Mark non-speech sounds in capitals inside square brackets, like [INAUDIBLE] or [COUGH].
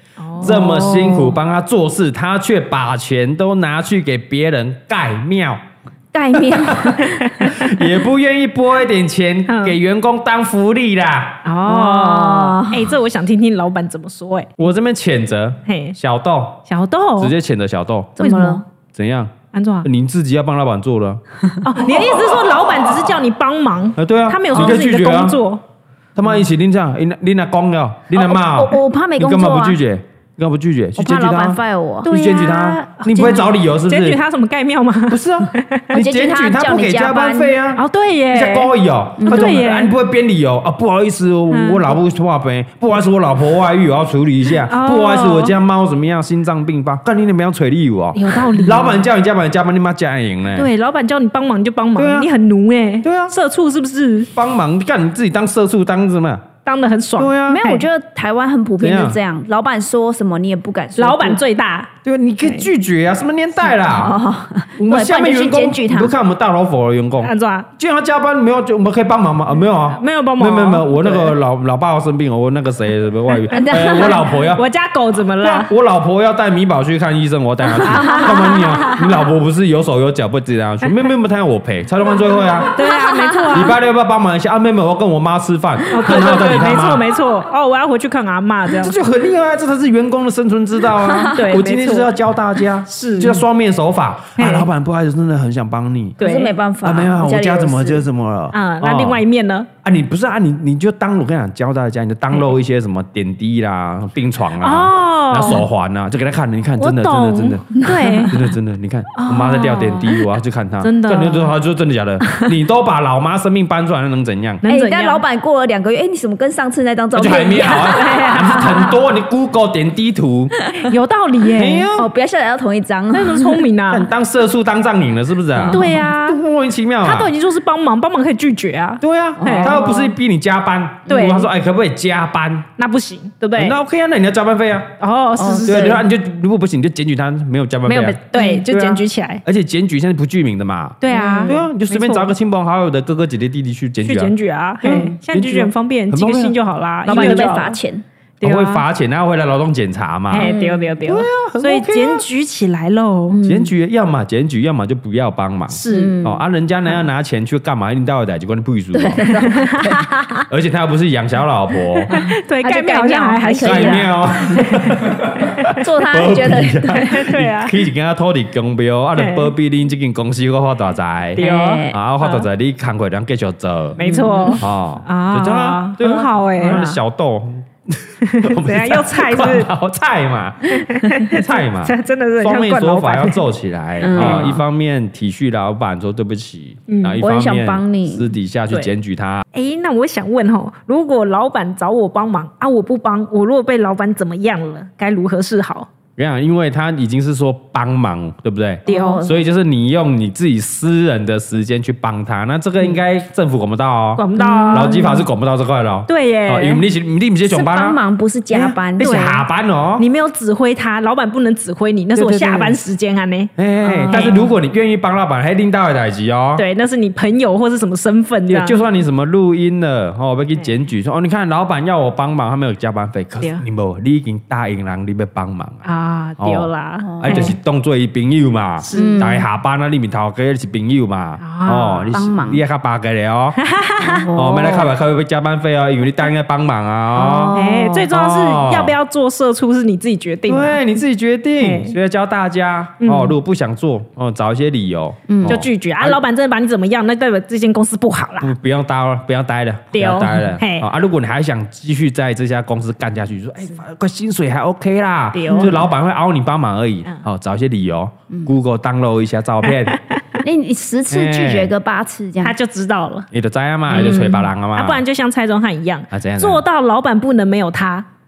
哦这么辛苦帮他做事，他却把钱都拿去给别人盖庙，盖 [LAUGHS] 庙，也不愿意拨一点钱 [LAUGHS] 嗯给员工当福利啦。哦，哎，这我想听听老板怎么说，哎，我这边谴责嘿，小豆，小豆哦直，接谴责小豆，怎么为什么了？怎样？安总啊，你自己要帮老板做了啊，哦，你的意思是说老板只是叫你帮忙，啊对啊，他没有你说可是以你拒绝的啊工。作，他妈一起拎这样，拎拎来公了，拎来骂哦哦，我我怕没你工干作嘛不啊拒，绝？你干嘛不拒绝？去我怕检举老板他，啊 fire 我。对去检举他啊呀，你不会找理由是不检举是？他什么盖庙吗？不 [LAUGHS] 是啊，你检举检他举他叫不你给加加班班哎费啊。哦，对耶，你在高一哦，嗯他怎对么耶啊？你不会编理由啊？不好意思，我嗯我老婆破病，不好意思，我老婆外遇，我要处理一下。哦不好意思，我家猫怎么样，心脏病发。干你怎么样锤理我啊？哎有道理，老板叫你加班，你加班你妈加赢呢？对，老板叫你帮忙你就帮忙，对啊你很奴哎、对啊社畜是不是帮忙干你自己当社畜当什么？当的很爽？对啊没有，我觉得台湾很普遍怎是样这样，老板说什么你也不敢说不。老板最大，对啊，你可以拒绝啊，什么年代啦？哦，我们下面员不然工，你就去检举你他不看我们大老佛的员工，安抓既然要加班没有，就我们可以帮忙吗？啊，没有啊，没有帮没忙有啊没有没有，我那个老老爸生病，我那个谁什么外遇，啊对哎我老婆要。我家狗怎么对啊了？我老婆要带米宝去看医生，我带她去。干嘛你啊？你老婆不是有手有脚，不自己带她去？没有没有没有，她要我陪。蔡东换最会啊，对啊，没错礼啊。拜六要不要帮忙一下啊？妹妹，我要跟我妈吃饭，哦，看对她对到底对，他没妈错。没错。哦，我要回去看阿嬷这样这。就很厉害，这才是员工的生存之道啊！嗯 [LAUGHS] 对我今天没错是要教大家， [LAUGHS] 是就要双面手法嘿啊！老板，不好意思，真的很想帮你可对是没办法，啊，没有啊，我里有家怎么事就怎么了啊、那哦另外一面呢？啊，你不是啊，你你就当我跟你讲，教大家，你就当漏一些什么点滴啦、病床啊、嗯哦然后手环啊，就给他看，你看，我真的，真的，懂，真的。对真的真的，你 [LAUGHS] 看我妈在掉点滴，我要去看她。真的干你就她就真的假 [LAUGHS] 的？你都把老妈生命搬出来，那能怎样？能哎，怎但样？老板过了两个月，哎，你怎么跟上次那张照而且 [LAUGHS] 还片一没好样？啊，很多你 Google 点滴图，有道理哎耶、呀，哦，不要下载到同一 [LAUGHS] 张。那是聪明啊看。当社畜当上瘾了是不是啊？对啊，莫名其妙啊他都已。经说是帮忙，帮忙可以拒绝啊，对啊，哎他又不是逼你加班，对他说哎可不可以加班？那不行，对不对？那 OK 啊，那你要加班费啊。哦，是是是，对，然后你就如果不行，你就检举他没有加班没费有啊、被嗯对，就对啊检举起来。而且检举现在不具名的嘛。对啊，对啊，你就随便没错找个亲朋好友的哥哥姐姐弟弟去检去举啊检，举啊，对嘿啊，现在检举很方便，很寄方便啊啊个信就好啦，老板一会个被就好罚，钱，他对啊会罚钱，然后会来劳动检查嘛。哎，丢丢丢，很所以 OK 嗯啊嗯检举起来喽，检举要么检举，要么就不要帮忙。是嗯哦啊，人家呢要拿钱去干嘛？一定到尾逮就关不 [LAUGHS] 许输。而且他又不是养小老婆，对，那就盖庙好像还盖还可庙干以啊啦，妙哦，做他觉得 [LAUGHS] [LAUGHS] 对啊，可以跟他偷你公标，啊，就嘿保庇恁这间公司我发大财，对哎啊，发大财你工课人继续做。没错，哦啊就这样啊，对啊很好欸他的小豆， [LAUGHS] 怎样要菜是不 [LAUGHS] 是好菜 [LAUGHS] 嘛，菜嘛，这真的是双很像面惯说老法板要，皱起来嗯啊！一方面体恤老板说对不起，嗯然后一我很方想帮面你私底下去对检举他，哎，那我想问吼，如果老板找我帮忙啊，我不帮，我如果被老板怎么样了，该如何是好？我想，因为他已经是说帮忙，对不对？丢哦所以就是你用你自己私人的时间去帮他，那这个应该政府管不到哦，嗯管不到啊劳，基法是管不到这块的哦。对哦，因为耶，你是你不是是上班帮啊，忙，不是加班。你是对啊下班哦。你没有指挥他，老板不能指挥你，那是我对对对下班时间啊呢。哎，但是如果你愿意帮老板，还另到的代级哦。对，那是你朋友或是什么身份这对，样，就算你什么录音了，哦，被给检举说哦，你看老板要我帮忙，他没有加班费，可对是啊你没，你已经答应人你要帮忙啊，啊，哦丢啦，哎，就是当做伊朋友嘛，是大家下班啊，你面头家是朋友嘛，啊哦，你是帮忙你也较巴结的 [LAUGHS] 哦，哦，没来靠白靠要加班费哦，因为你答应要帮忙啊，哦，哎、最重要哦是要不要做社畜是你自己决定的，对，你自己决定，哎所以要教大家哦，如果不想做哦，找一些理由，哦就拒绝啊。老板真的把你怎么样，那代表这间公司不好啦。不不要待了，不要待了，不对哦要待了。嘿啊，如果你还想继续在这家公司干下去，就说哎，反正薪水还 OK 啦，对哦哦嗯 [LAUGHS] 就老板会凹你帮忙而已。好，找一些理由，Google download 一下照片，那你十次哎拒绝个八次这他样，就知道了。你的灾啊嘛，你的吹巴郎啊啊，嘛，不然就像蔡宗翰一样啊怎样，怎样做到老板不能没有他，